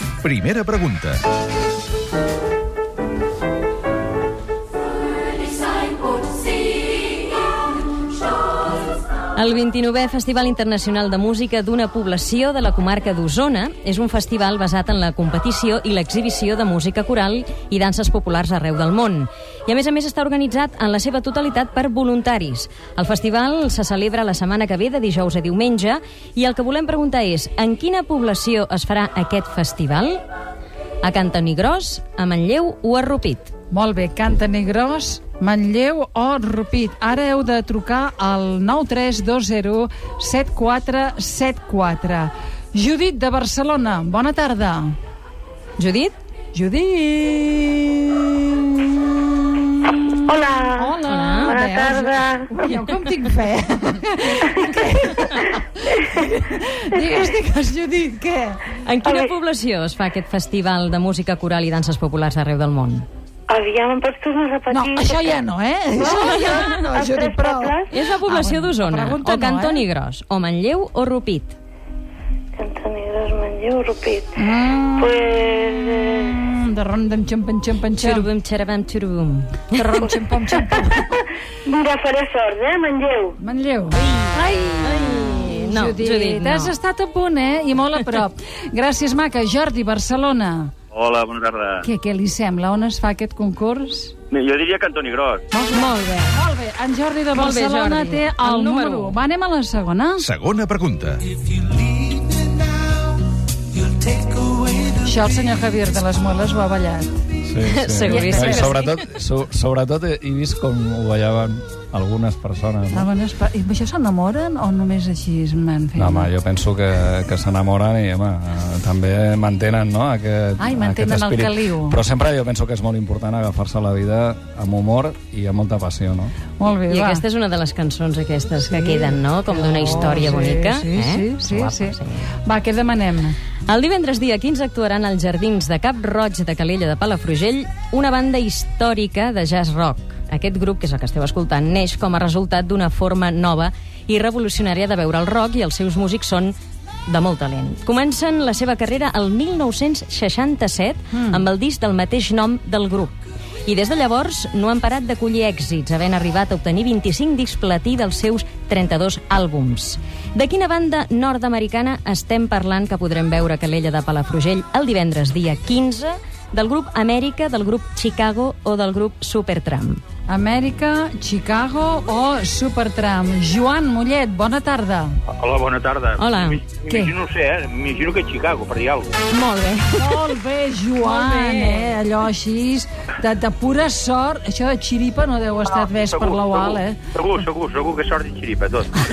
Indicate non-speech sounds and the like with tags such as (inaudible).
Primera pregunta. El 29è Festival Internacional de Música d'una població de la comarca d'Osona és un festival basat en la competició i l'exhibició de música coral i danses populars arreu del món. I a més a més està organitzat en la seva totalitat per voluntaris. El festival se celebra la setmana que ve de dijous a diumenge i el que volem preguntar és en quina població es farà aquest festival? A Cantoni Gros, a Manlleu o a Rupit? Molt bé, canta Negros, Manlleu o Rupit. Ara heu de trucar al 93201 7474. Judit de Barcelona, bona tarda. Judit? Judit... Hola. Hola, Bona veus? tarda. Ui, jo com tinc fe. (laughs) digues, digues, Judit, què? En quina població es fa aquest festival de música coral i danses populars arreu del món? Aviam, em pots tornar a repetir? No, això ja no, eh? Això ja no, Els Judit, tres prou. pobles, És la població Ah, bueno, la d'Osona, pregunta no, o Cantoni eh? Gros, o Manlleu o Rupit. Cantanegres, Manlleu, Rupit. Mm. Pues... Eh, Mm, de ron, d'en xum, pen, xum, pen, xum. Xurubum, xarabam, xurubum. De ron, xum, pom, xum, pom. mira, faré sort, eh, Manlleu? Manlleu. Ai, No, Judit, no. has estat a punt, eh? I molt a (laughs) prop. Gràcies, maca. Jordi, Barcelona. Hola, bona tarda. Què, què li sembla? On es fa aquest concurs? Bé, Jo diria que Antoni Gros. Molt bé. Ah, Molt bé, en Jordi de Molt bé, Barcelona Jordi. té el, El número número 1. u. Va, anem a la segona. Segona pregunta. Això el senyor Javier de les Moles ho ha ballat. Sí, (laughs) sí. Seguríssim. No, i sobretot, so, sobretot he he vist com ho ballaven algunes persones. Ah, No? bueno, espa... I amb això s'enamoren o només així es van fent? No, home, jo penso que, que s'enamoren i, home, eh, també mantenen, no?, aquest, Ai, mantenen aquest el espírit. caliu. Però sempre jo penso que és molt important agafar-se la vida amb humor i amb molta passió, no? Molt bé, I va. Oh, aquesta és una de les cançons aquestes que queden, no?, com d'una història sí, bonica. Sí, eh? sí, Guapa, sí, sí. Va, què demanem? El divendres dia 15 actuaran als jardins de Cap Roig de Calella de Palafrugell una banda històrica de jazz rock. Aquest grup, que és el que esteu escoltant, neix com a resultat d'una forma nova i revolucionària de veure el rock i els seus músics són de molt talent. Comencen la seva carrera el 1967 amb el disc del mateix nom del grup. I des de llavors no han parat d'acollir èxits, havent arribat a obtenir 25 discs platí dels seus 32 àlbums. De quina banda nord-americana estem parlant que podrem veure a Calella de Palafrugell el divendres dia 15 del grup Amèrica, del grup Chicago o del grup Supertramp? Amèrica, Chicago o Supertram? Joan Mollet, bona tarda. Hola, bona tarda. Hola. M'imagino, no sé, eh? M'imagino que Chicago, per dir alguna cosa. Molt bé. Molt bé, Joan, Molt bé. eh? Allò així, de, de pura sort. Això de xiripa no deu estar ves per la UAL, eh? Segur, segur, segur que sort i xiripa, (laughs) tot.